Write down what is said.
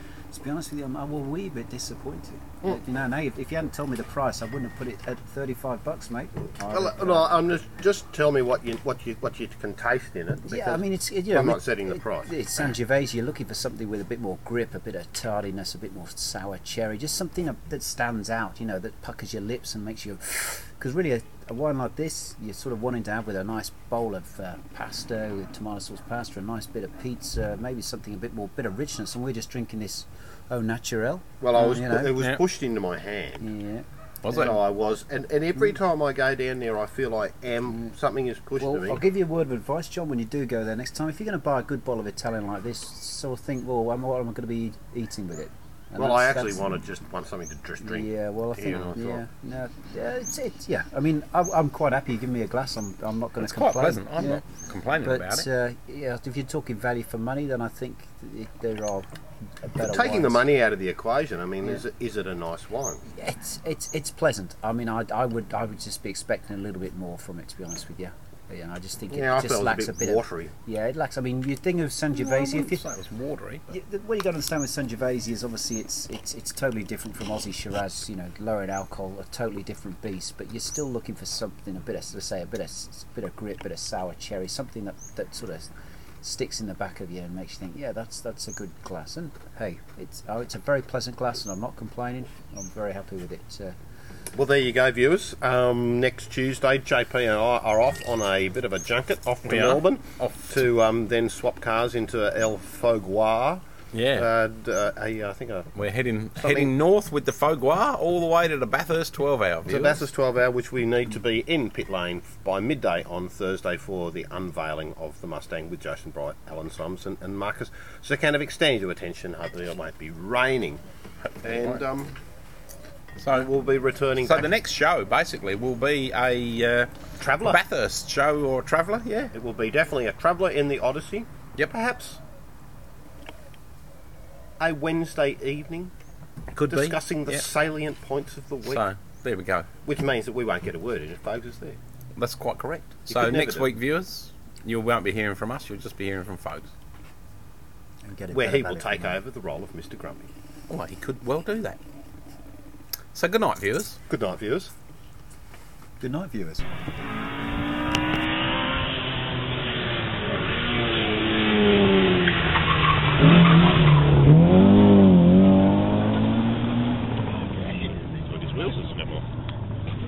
to be honest with you, I'm, I'm a wee bit disappointed. Hmm. You know, now if, if you hadn't told me the price, I wouldn't have put it at 35 bucks, mate. I Well, uh, reckon- no, I'm just just tell me what you what you what you can taste in it. yeah, I because mean, it's you know, I'm not it- setting the it- price. It's Sangiovese. You're looking for something with a bit more grip, a bit of tardiness, a bit more sour cherry, just something that stands out. You know, that puckers your lips and makes you. Because really, a, a wine like this, you're sort of wanting to have with a nice bowl of uh, pasta, with tomato sauce pasta, a nice bit of pizza, maybe something a bit more, bit of richness. And we're just drinking this au naturel. well, I uh, was you know. it was Yeah. Mm. pushed into my hand. yeah. Was And I was, and, and every time I go down there, I feel I am something is pushed to Well, me. I'll give you a word of advice, John. When you do go there next time, if you're going to buy a good bottle of Italian like this, sort of think, well, am- what am I going to be eating with it? And well, I that's- actually that's- want to just want something to just drink. Yeah, well, I think, know, I thought- yeah, no, yeah, it's, it's, yeah. I mean, I, I'm quite happy you give me a glass. I'm, I'm not going It's to quite complain. pleasant. I'm yeah. not complaining But about it. Uh, yeah, if you're talking value for money, then I think th- it, there are better Taking the wines. money out of the equation, I mean, is, it, is it a nice wine? It's it's it's pleasant. I mean, I, I would I would just be expecting a little bit more from it, to be honest with you. Yeah, I just think it Yeah, I just felt it was a lacks bit of watery. yeah, it lacks. I mean, you think of Sangiovese. if you, it was watery. you, the- what you got to understand with Sangiovese is obviously it's it's it's totally different from Aussie Shiraz. You know, lower in alcohol, a totally different beast. But you're still looking for something a bit of let's say a bit of s- bit of grit, bit of sour cherry, something that that sort of sticks in the back of you and makes you think, yeah, that's that's a good glass. And hey, it's oh, it's a very pleasant glass, and I'm not complaining. I'm very happy with it. Uh, Well, there you go, viewers. Um, next Tuesday, JP and I are off on a bit of a junket off to We are. Melbourne Off to um, then swap cars into El Fogoir. Yeah. Uh, d- uh, a, uh, I think a, We're heading heading north with the foie gras all the way to the Bathurst 12 hour it's a view. Bathurst 12 hour, which we need to be in pit lane by midday on Thursday for the unveiling of the Mustang with Jason Bright, Alan Thompson, and Marcus. So, kind of extend your attention. Hopefully, it won't be raining. And um, So we'll be returning So back the next show basically will be a uh, Traveller. Bathurst show or traveller, yeah. It will be definitely a traveller in the Odyssey. Yep. Perhaps a Wednesday evening Could discussing the yeah. salient points of the week, So there we go. which means that we won't get a word in if folks is there. That's quite correct. You so could never next do it. week, viewers, you won't be hearing from us. You'll just be hearing from folks. and get it Where better he will value for take money. over the role of Mr. Grumpy. Well, he could well do that. So good night, viewers. Good night, viewers. Good night, viewers.